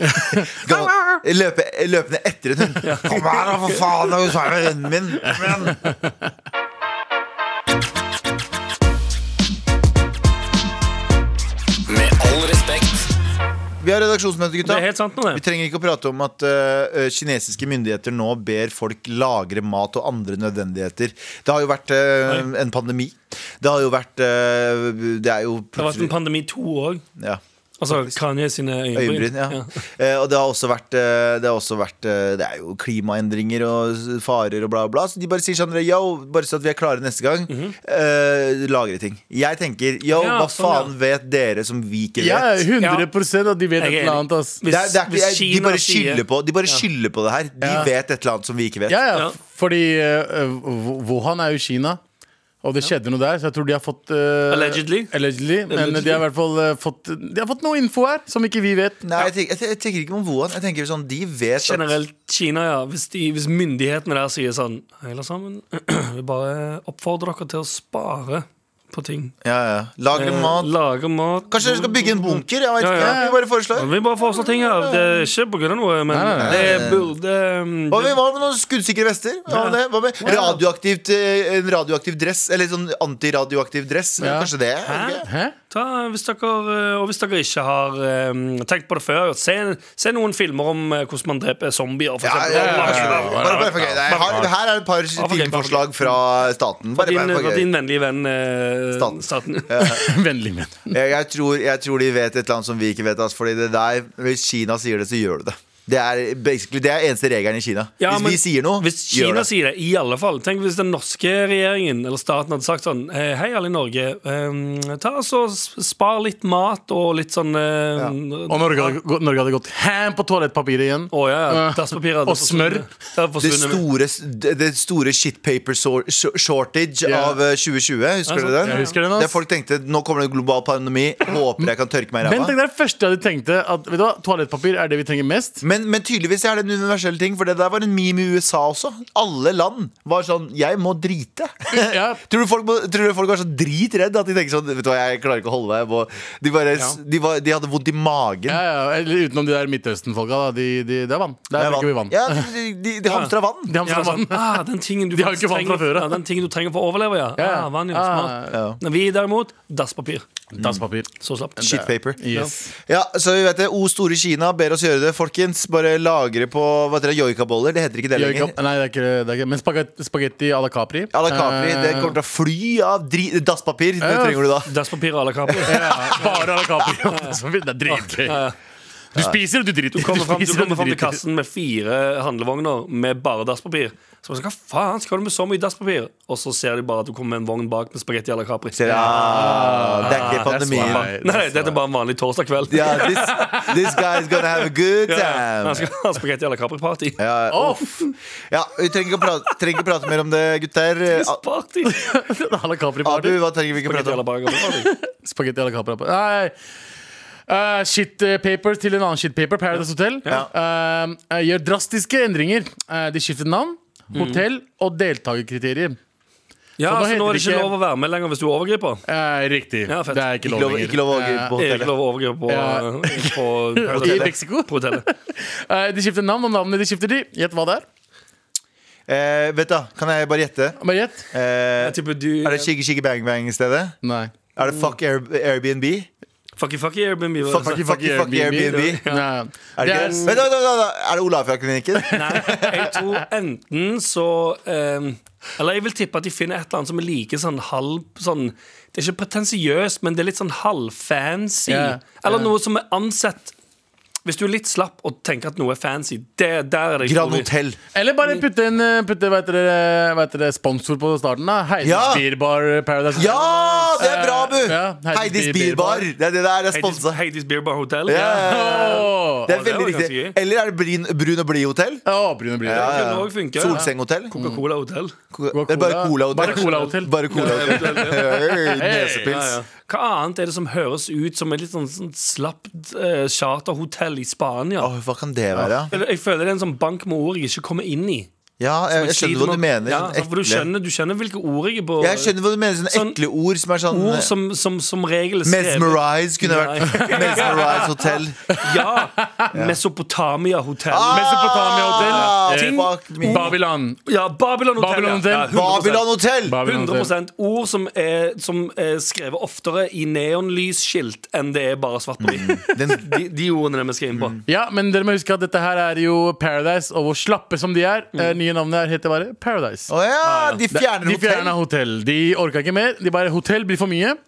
Kan Ah, man løpe, løpende etter en hund. Kom her, da, for faen! Det er jo svære hunden min. Kom igjen. Med all respekt. Vi har redaksjonsmøte, Det gutta. er helt sant nå, Vi det. trenger ikke å prate om at øh, øh, kinesiske myndigheter nå ber folk lagre mat og andre nødvendigheter. Det har jo vært øh, en pandemi. Det har jo vært øh, Det er jo Det har vært en pandemi to òg. ja. Altså Kanye sine Øyenbryn, øyenbryn. ja. Eh, og det har også vært, eh, det, har også vært eh, det er jo klimaendringer og s- farer og bla, bla. Så de bare sier sånn Yo, bare så at vi er klare neste gang, eh, lagre ting. Jeg tenker Yo, Mhm. Ja, hva sånn, ja. faen vet dere som vi ikke vet? Ja, 100 at de Jeg vet er et eller enig. annet. Ass. Hvis- det er, det er, ikke- hvis jeg- de Kina bare sier- skylder på, de bare skylder på det her. De Ja. vet et eller annet som vi ikke vet. Ja, ja, Ja. fordi eh, Wu- Wuhan er jo Kina. Og det skjedde noe der, så jeg tror de har fått eh, Allegedly. allegedly, Men Allegedly. de har i hvert fall eh, fått De har fått noe info her som ikke vi vet. Nei, jeg tenker, jeg, jeg tenker ikke om Wuhan. Jeg tenker sånn, de vet at- Generelt Kina, ja. Hvis, de, hvis myndighetene der sier sånn Hei, alle sammen. Vi bare oppfordrer dere til å spare på ting. ja, ja. Lagre Eh, mat. Lage mat. Kanskje dere skal bygge en bunker? Jeg vet Ja, ikke, ja. Vi bare foreslår. Vi bare foreslår ting her. Det er ikke på grunn av noe, men Nei, nei, nei. det burde um, Hva med, det- hva med noen skuddsikre vester? Hva med, det? hva med radioaktivt, eh, en radioaktiv dress? Eller sånn antiradioaktiv dress? Ja. Kanskje det? Hæ? Hæ? Ta, hvis dere, eh, og hvis dere ikke har um, tenkt på det før, se, se noen filmer om eh, hvordan man dreper zombier. For Ja, eksempel. ja, ja, ja. Bare, bare for gøy. Nei, her, her er et par for gøy, filmforslag fra staten. Bare, Din, bare for for gøy. din vennlige venn eh, Staten. staten. Vennlig ment. Jeg, jeg, tror, jeg tror de vet et eller annet som vi ikke vet. ass, Fordi det der, Hvis Kina sier det, så gjør du det. Det er basically, det er eneste regelen i Kina. Ja, hvis men vi sier noe, Hvis gjør Kina det. sier det, i alle fall Tenk hvis den norske regjeringen eller staten hadde sagt sånn eh, Hei, alle i Norge. eh, ta så Spar litt mat og litt sånn eh, Og Norge hadde, gå- Norge hadde gått ham på toalettpapiret igjen. Å ja, ja. Eh, Dasspapir hadde og smør. forsvunnet. Det hadde Det forsvunnet. store, det store shit paper sor- shor- shortage Ja. av eh, 2020, husker Ja, du den? Jeg husker den, ass. Der folk tenkte nå kommer det en global pandemi, håper jeg kan tørke meg i Men ræva. tenk deg det første jeg hadde tenkt at, Vet du hva, Toalettpapir er det vi trenger mest. Men, men tydeligvis er det en universell ting, for det der var en meme i USA også. Alle land var sånn Jeg må drite. Ja. tror, du folk må, tror du folk var så dritredd at de tenker sånn Vet du hva, jeg klarer ikke å holde meg. jeg må-" De, bare, s- de, var, de hadde vondt i magen. Ja, ja, eller Utenom de der Midtøsten-folka. da. De, de, det er vann. Der Det er drikker vi vann. vann. Ja, de de, de hamstra vann. De hamstrer Ja, sånn, ah, vann. den tingen du De har faktisk jo ikke vann fra trenger- før, ja. ja, Den tingen du trenger for å overleve, ja. Ja. Ah, vann, ja, Ah, smart. Når Vi derimot, dasspapir. Dasspapir. Så slapt. Shit paper. Yes. Ja, så vi vet det. O store Kina ber oss gjøre det, folkens. Bare lagre på hva heter det, joikaboller. Det heter ikke det Gjør lenger. ikke- Nei, det er ikke, det er ikke Men spagetti, spagetti à la Capri. À la Capri. Eh, Det kommer til å fly av dri dasspapir. Det Ja. trenger du da. Dasspapir à la Capri. Eh, ja, Bare à la Capri. Det er dritgøy. Du spiser og du driter. Du kommer fram, du spiser, og kommer fram til driter. kassen med fire handlevogner med bare dasspapir. Så man sier, hva faen skal du med så mye dasspapir? Og så ser de bare at du kommer med en vogn bak med spagetti à la Capri. Ser jeg. Ah, det er ikke pandemien. smart. Nei, dette er bare en vanlig torsdag kveld. Ja, this, this guy's gonna have a good Ja, ja. time. Han skal ha spagetti à la Capri-party. Off! Ja, Vi trenger ikke å prate, trenger ikke prate mer om det, gutter. A- Party. À la Capri Abu, party. hva trenger vi ikke prate Spagetti à om? la Capri-party. Spagetti à la Capri. party. Nei. Eh, shit eh, paper til en annen shit paper. Paradise Hotel. Eh, eh, gjør drastiske endringer. Eh, de skiftet navn, hotell og deltakerkriterier. Ja, Så nå så nå er det heter det ikke ikke- lov å være med lenger hvis du overgriper. Eh, riktig. Ja, fett. det er ikke Ikke lov lov, lenger. ikke lov å gå på Det er ikke hotellet. lov å overgripe på, Ja. på, Eh, I hotellet. Mexico. på hotellet. Eh, de skifter navn, og navnet de skifter de. Gjett hva det er. Eh, vet du, kan jeg bare gjette? Bare gjett. Eh, Jeg tipper du er det Shiggy Shiggy Bang Bang i stedet? Nei. Er det Fuck Air Airbnb? Fucky fucky Airbnb. Altså, var det Fuck, det? fuck, fuck, Airbnb. Nei. Er det, Det ikke er- det? Vent, vent, vent, vent. er det Olafia-klinikken? Nei, jeg tror enten så eh, Eller jeg vil tippe at de finner et eller annet som er like sånn halv sånn, Det er ikke pretensiøst, men det er litt sånn halvfancy. Ja, Eller ja. noe som er ansett Hvis du er litt slapp og tenker at noe er fancy, det, der er det Grand Hotel. Eller bare putte en eh, putte, hva heter det, hva heter det, sponsor på starten. da Heidis Ja. Beer Bar Paradise. Ja, det er bra, Bu! Ja, Heidis Heidis Beer Bar. Bilbar. Det er det der jeg Hades, sponsa. Hades Beer Bar Hotel. Ja, ja, ja. Åh, Det er Å, det var veldig riktig. ganske gøy. Eller er det Brun, brun og blid-hotell? Åh, Brune Bryne. Det kunne også funke. Solsenghotell? Coca-Cola Hotel. Mm. Det er bare Bare Cola-hotell. Cola-hotell. Bare Cola-hotell. Hey, Ja, ja. Nesepils. Hva annet er det som høres ut som et litt sånn, sånn slapt eh, charterhotell i Spania? Åh, hva kan det være? Eller, Jeg føler det er en sånn bank med ord jeg ikke kommer inn i. Ja, jeg, jeg Sliter skjønner hva du med- mener. Ja, sånn for du, ekle- skjønner, du skjønner hvilke ord jeg er på. Jeg skjønner hva du mener. Sånne Sånn- ekle ord som er sånn Ord som som, som regel er skrevet- Mesmerize kunne det vært. Mesmerize hotell. Ja. Mesopotamia hotell. Mesopotamia Hotel. Ah, Ting- fuck me. Babylon. Ja, Babylon hotell. Babylon Hotel. Ja, 100%. Babylon hotell! Babylon Hotel. 100 ord som er, som er skrevet oftere i neonlysskilt enn det er bare svart på hvitt. Mm. Den, Mm. De, de ordene vi skal inn på. Ja, men dere må huske at dette her er jo Paradise, og hvor slappe som de er. eh, Nye navnet her heter bare Paradise. Mm. å ja, de fjerner De hotell. fjerna hotell. De orka ikke mer. De bare Hotell blir for mye.